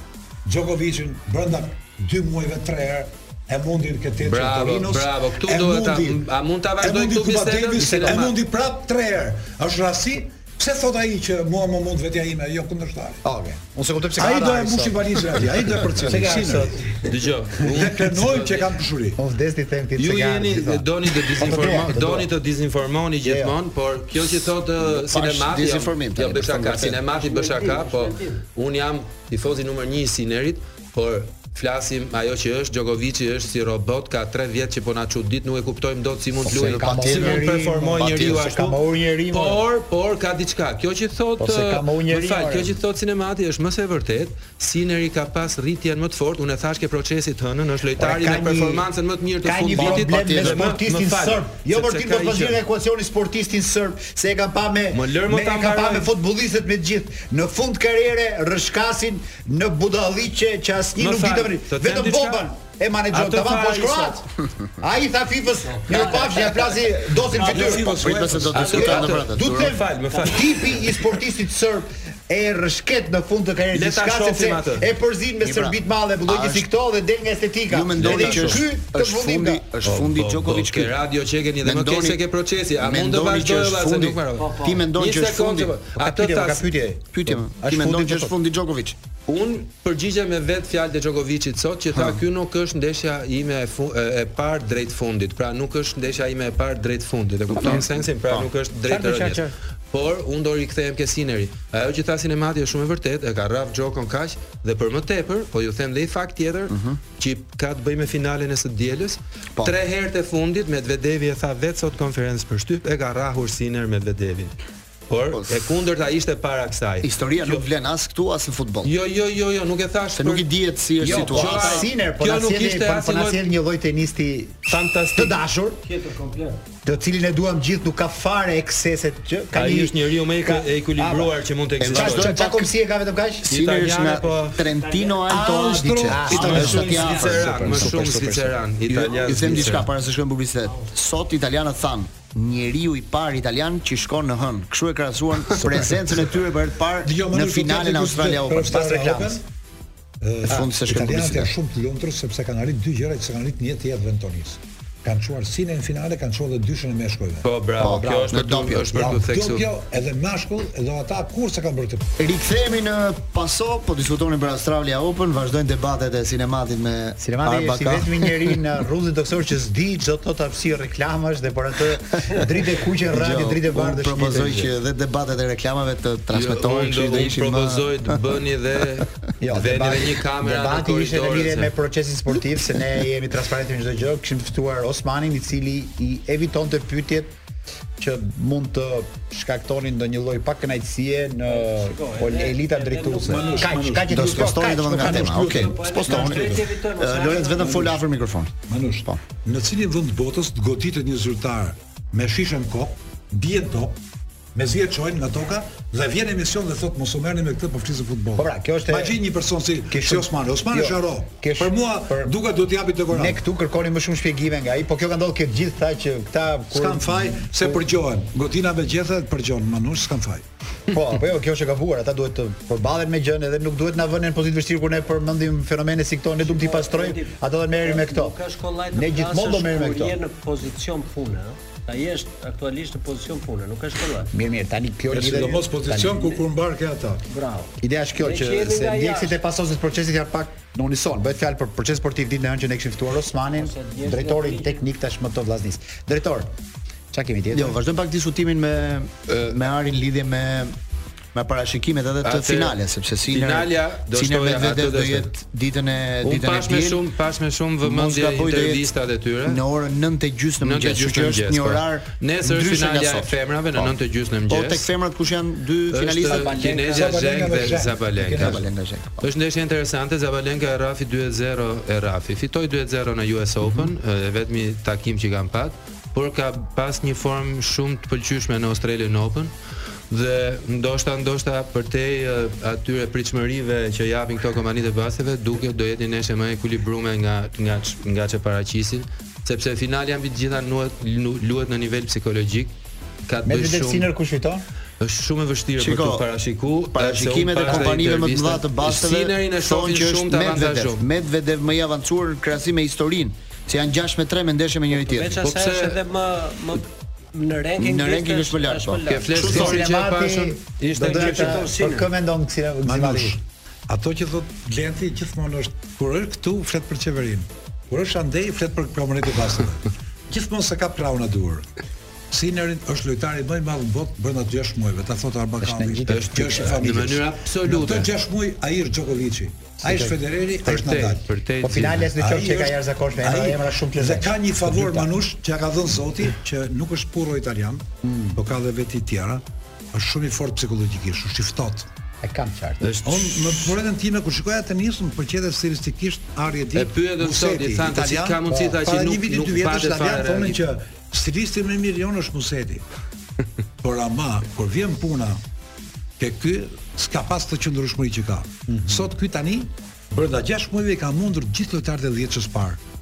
Djokovicin brenda 2 muajve 3 herë e mundin këtë tetë Bravo, bravo, këtu duhet ta- a mund ta vazhdoj këtu bisedën? bisedën? E mundi prap 3 herë. Është rasti Pse thot ai që mua më mund vetja ime, jo kundërshtari? Okej. Unë se kuptoj pse ka Ai do e ardhur mbushi sot. valizën atje, ai do e Pse ka përcjellë ardhur sot? sinën. Dëgjoj. unë- Ne krenojmë që kanë dashuri. Unë vdes ti them ti Ju se ka. jeni si thua. doni të Po, Jo, dizinformoni, të dua, të doni të dizinformoni gjithmonë, por kjo që thotë uh, sinemati, dizinformim jo tani, bësh për aka, shkak të- sinemati bësh aka, po un jam tifozi numër 1 i Sinerit, por flasim ajo që është Djokovic është si robot, ka 3 vjet që po na çudit, nuk e kuptojmë dot si mund Po, se luajë, ka si marrë mund njeri, performoj po, njeriu patjetër, se ashtu. ka marrë njeri, mo. Por, por ka diçka. Kjo që thotë, Po, se ka uh, marrë njeri, më fal, more. kjo që thotë sinemati është më se vërtet, Sineri ka pas rritjen më të fortë, unë e thash ke procesi të hënën, është lojtari Ka me një- performancën më të mirë të ka një fundit vitit, problem me patjetër. sportistin Më fal, serb. Jo sepse por ti ka do të një bazojnë gjë. ekuacionin sportistin serb se e kanë pa me Më lër më me- ta e kanë pa mbaroj. me futbollistët me të gjithë. Në fund karriere rrëshkasin në budalliqe që asnjë Më nuk fal, ditë mëri. të them Vetëm diçka? Boban e Atë manaxhon tamam tha po ai shkroat. Ai i tha FIFA-s, "Ju pafshi, ja flasi dosin fytyrë." po Prit pse do të diskutojmë në pranë. Du të Më fal, më them, fal. tipi i sportistit serb e rëshket në fund të karrierës Le ta diçka shohim sepse atë. e përzin me Një pra. serbit madhe, bulloj A që si është- këto dhe del nga estetika. Ju mendoni Edhe që ky është të është fundi, fundimta. është fundi Po, po, Djokovic po, ky. Ke radio çekeni dhe më Mendoni- keq se ke procesi. A mund të mendoni që vazhdoj është valla se fundi? nuk merr. Po, po. Ti mendon Një që është sekondë, fundi? po, Ka Atë pyetje, ka tas- pyetje. Pyetje më. është Ti mendon fundi që është Djokovic? fundi Djokovic? Un përgjigjem me vet fjalë të Djokovicit sot që tha ky nuk është ndeshja ime e, fu- e, e parë drejt fundit. Pra nuk është ndeshja ime e parë drejt fundit. E kupton sensin, pra nuk është drejt Qartë, qartë, rënjes. Por unë do rikthehem ke Sineri. Ajo që tha Sinemati është shumë e vërtetë, e ka rraf Gjokon kaq dhe për më tepër, po ju them dhe i fakt tjetër që ka të bëjë me finalen e së dielës. Po. Tre herë të fundit Medvedevi e tha vetë sot konferencë për shtyp e ka rrahur Siner Medvedevin. Por Po, e kundërta ishte para kësaj. Historia nuk vlen as këtu as në futboll. Jo, jo, jo, jo, nuk e thash. Se nuk për- i dihet si është Jo, po Gjoa- situata. ata Sinner, po kjo na nuk sjellni ishte po- po asnjë na lloj- sjell një lloj tenisti Fantastik. të dashur, Tjetër komplet. të cilin e duam gjithë, nuk ka fare ekseset që ka Ai është njeriu më i ka- e ekuilibruar që mund të Çfarë ekzistojë. çfarë çfarë komsi e ka vetëm kaq? Sineri është Italiane, nga po- Trentino Alto Austro- Adige. Austro- Është atje Shumë afër. Zviceran, më shumë Zviceran, italian. Ju them diçka zviceran. para se shkojmë në publicitet. Sot italianët than njeriu i parë italian që shkon në hën. Kështu e krahasuan prezencën e tyre për herë të Dëgjoj, më parë në nuk finalen e kuptoj Australia kush Open do- për pas Australia reklamës. Open, Në fund se shkon Italianët janë publicitet. shumë të lumtur sepse kanë arrit dy gjëra që s'kan arrit një jetë jetë ventonisë. Kanë çuar sinë në finale, kanë çuar edhe dyshën e meshkujve. Po, bravo, Po, kjo bravo, është në për tu, dopje. është për tu do theksu. kjo edhe mashkull, edhe ata kur se kanë bërë këtë. Rikthehemi në paso, po diskutonin për Australia Open, vazhdojnë debatet e sinematit me Sinemati është i Arbaka. vetmi njeri në rrugën toksor që s'di çdo thot hapësirë reklamash dhe për atë dritë e kuqe në radio, Dëgjoj, dritë e Jo, unë bardhë është Propozoj që edhe debatet e reklamave të transmetohen, do kështu do unë ishin më propozoj të bëni dhe Jo, vëni debati- edhe një kamerë në Debati ishte në korridor. lidhje me pra- se- procesin sportiv se ne jemi transparentë në çdo gjë. Kishim ftuar Osmanin i cili i evitonte pyetjet që mund të shkaktonin ndonjë lloj pakënaqësie në pol- elita drejtuese. Kaq, kaq e do di, po, spostoni kaq, domon nuk nga ka tema. shkruar. Okej, spostoni. Eh, Lorenz vetëm fol afër mikrofon. Manush, Po. në cilin vend të botës të goditet një zyrtar me shishën kop, bie top, me zi e çojnë nga toka dhe vjen emision dhe thot mos u merrni me këtë po flisë futboll. Po pra, kjo është e- Imagjin një person si, Ke si shumë- Osmani, Osmani Jo, është hero. ke shumë- Për mua për- duket do t'i japi dekorat. Ne këtu kërkonim më shumë shpjegime nga ai, po kjo ka ndodhur këtë gjithë tha që këta kur S'kan faj se përgjohen. Godina me gjethe përgjohen, Manush s'kan faj. Po, po jo, kjo është e gabuar, ata duhet të përballen me gjën edhe nuk duhet na vënë në pozitë vështirë kur ne përmendim fenomene si këto, ne duhet t'i pastrojmë, ata do të merrin me këto. Nuk ka shkollaj të Ne gjithmonë do flasësh merrim me kur këto. Je në pozicion pune, ëh. ta jesh aktualisht në pozicion pune, nuk ka shkollaj. Mirë, mirë, tani kjo Është lidhet- sidomos pozicion ku kur mbar ke ata. Bravo. Ideja është kjo Ne që qemi se nga ndjekësit jashtë. e pasosit të procesit janë pak në unison. Bëhet fjalë për proces sportiv ditën e hënë që ne kishim ftuar Osmanin, Ose ndjekësit drejtorin nga teknik tashmë të vllaznis. Drejtor, çka kemi tjetër? Jo, vazhdojmë pak diskutimin me eh, me Arin lidhje me me parashikimet edhe të Atë- finales, sepse Sinner Finalja do Sinner shtoja- Medvedev atë do do shtoja. jetë ditën e Unë ditën e pash me diel. shumë, pash me shumë vëmendje intervistat e tyre. Në orën 9:30 në Nëntë mëngjes, gjysmë që është në mëngjes, një po. orar Nesër është ndryshe nga finalja e sot. femrave në Po. 9:30 në Po mëngjes. tek femrat kush janë dy finalistat? Është Kinezja Zheng Zabalenka dhe dhe Zheng. Zabalenka. Zabalenka, Zheng, po. Është ndeshje interesante, Zabalenka e Rafi 2-0 e Rafi. Fitoi 2-0 në US Open, e vetmi takim që kanë pat, por ka pas një formë shumë të pëlqyeshme në Australian Open dhe ndoshta ndoshta për te atyre pritshmërive që japin këto kompanitë e baseve duke do jetë një neshe më e ekuilibruar nga nga ç- nga çe paraqisin sepse finalja mbi të gjitha nuhet lu- luhet në nivel psikologjik ka të Me bëjë Medvedev shumë Sinner kush fiton? është shumë e vështirë Shiko, për të parashiku parashikimet se e unë pash kompanive më të intervista. mëdha të basteve Sinerin e thonë shohin që shumë të Medvedev, avantazhum. Medvedev më i avancuar në krahasim me historinë, që janë 6 me 3 me ndeshje me njëri Veç tjetrin. Po asaj pse- është edhe më më në ranking Në ranking është më lart, po. Ke flesh historinë që e pashën, ishte do në të Shqipëri. Po kë mendon Ksina Manush, Gzimali? ato që thot Glenti gjithmonë është kur është këtu flet për qeverinë. Kur është andej flet për promonet e basave. gjithmonë se ka praun e dur. Sinerin është lojtari më i madh në botë brenda 6 muajve, ta thot Është në Arbakani. ngjitë Është që është i në familjes. mënyrë absolute. Në 6 muaj ai është Djokovici, ai është Federeri, Për është te, Nadal. për te. Po finales në Ai qoftë që ka është- jashtëzakonshme, ai ai- emra shumë të Dhe ka lezetshme. një favor Të dyta. Manush që ja ka dhënë Zoti që nuk është purro italian, Mm. po ka dhe veti tjera, është shumë i fortë psikologjikisht, është i ftohtë. E kam qartë. Është On në porenën time kur shikoja tenisin, përqete stilistikisht Arje di. E pyetën sot, i thanë se si ka mundësi tha që nuk- nuk patet fare Thonë reagim. që stilisti më i mirë jon është Museti. Por ama kur vjen puna ke ky s'ka pas të qëndrueshmëri që ka. Mhm. Sot ky tani brenda 6 muajve i ka mundur gjithë lojtarët e 10 çës parë.